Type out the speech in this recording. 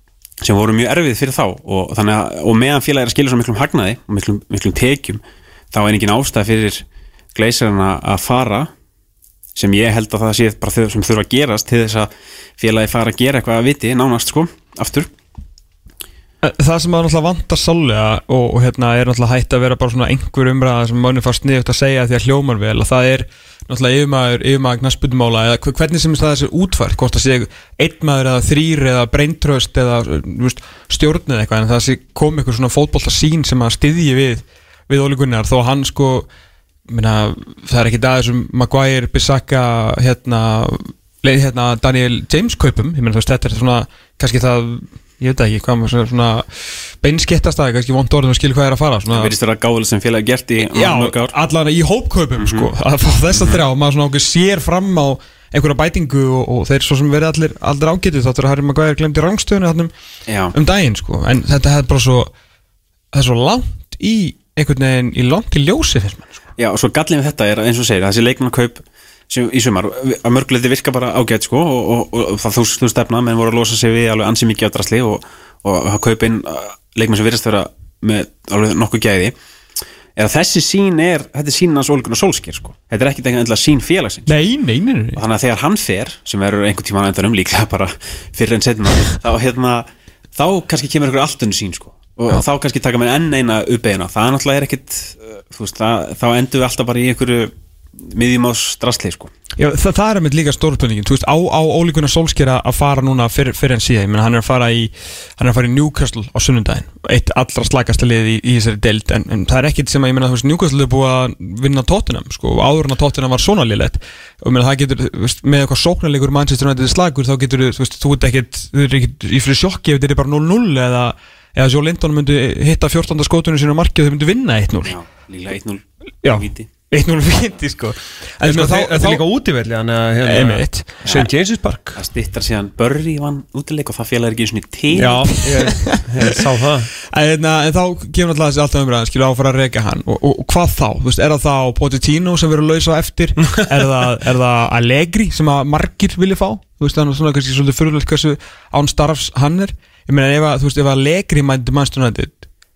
sem voru mjög erfið fyrir þá. Og, að, og meðan félagi er að skilja svo miklum hagnaði og miklum, miklum tekjum þá er engin ástæð fyrir gleisarinn að að fara sem ég held að það sé bara þau sem þurfa að gerast til þess að félagi fara að gera eitthvað að viti nánast sko, aftur Það sem að náttúrulega vantar sálega og, og hérna er náttúrulega hægt að vera bara svona einhver umræða sem manni fast niður að segja því að hljómar vel að það er náttúrulega yfirmaður, yfirmaður knaspundumála eða hver- hvernig sem það er sér útfært hvort það sé einn maður eða þrýr eða breintröst eða veist, stjórn eða eitthvað en það sé kom eitthvað svona fótbolta sín sem að styðji við við Óli Gunnar þó hann sko minna, það er ekki aðeins um Maguire, Bissaka hérna, hérna Daniel James kaupum, ég meina þú veist þetta er svona kannski það, ég veit ekki hvað maður svona, það, kannski vond orðin og skilur hvað er að fara það verðist vera gáðil sem félagi gert í já, allan í hópkaupum sko, að fá þess að þrjá, maður svona okkur sér fram á einhverja bætingu og, og þeir svo sem verið allir, allir ágætið þáttur að Harry Maguire glemdi rangstöðinu þarna um, um daginn sko, en þetta hefði bara svo það er svo langt í einhvern veginn í langt í ljósi fyrst mann sko. Já, og svo gallin við þetta er að eins og segir að þessi leikmannakaup í sumar. Að mörguleiti virka bara ágætt sko og, og, og, það þú, þú stefna menn voru að losa sig við alveg ansi mikið af drasli og, og að kaupa inn uh, leikmann sem virðast vera með alveg nokkuð gæði. Að þessi sín er, þetta er sín hans ólíkunar sólskir sko, þetta er ekkit eitthvað sín félagsins. Nei, nei, nei, nei. og þannig að þegar hann fer sem verður einhvern tíma á endanum líklega bara fyrir en setna þá, hérna, þá kannski kemur ykkur allt unni sín sko. og þá kannski taka mér enn eina uppeyðina það náttúrulega er ekkit uh, þú veist, það, þá endur við alltaf bara í einhverju miðjum á strasli sko. Já, það, það er með líka stórspurningin Þú veist, á, á ólíkunar sólskera að fara núna fyrir, fyrir en síðan, meina hann er að fara í hann er að fara í Newcastle á sunnundaginn eitt allra slagasta lið í, í þessari deild en, en það er ekkit sem að, ég meina, þú veist, Newcastle er búið að vinna Tottenham, sko, og áður en að Tottenham var svona liðlegt, og ég meina það getur veist, með eitthvað sóknarleikur Manchester United slagur þá getur þú veist, þú ert ekkit, þú ert ekkit í fyrir sjokki ef þetta er bara 0-0 eða eða Joe Linton myndi hitta 14. skotunum sínu á markið og þau myndi vinna 1-0 Já, líklega 1-0 Já. Víti 1-0 viti, sko. En sko, þetta þá- er líka útivelli Þannig að hérna, Einmitt. St. James's Park. Það stittar síðan Börri vann útileik og það félag er ekki svona til. Já, ég, ég sá það. En, hérna, en þá kemur alltaf þessi alltaf umræðan skilja á að fara að reyka hann. Og, og, og hvað þá, þú veist, er það þá Pochettino sem verður laus á eftir? Er það, er það Allegri sem að margir vilja fá, þú veist, þannig svona kannski svolítið fyrirlega hversu án starfs hann er. Ég meina ef að, þú veist, ef Allegri mændi Manchester United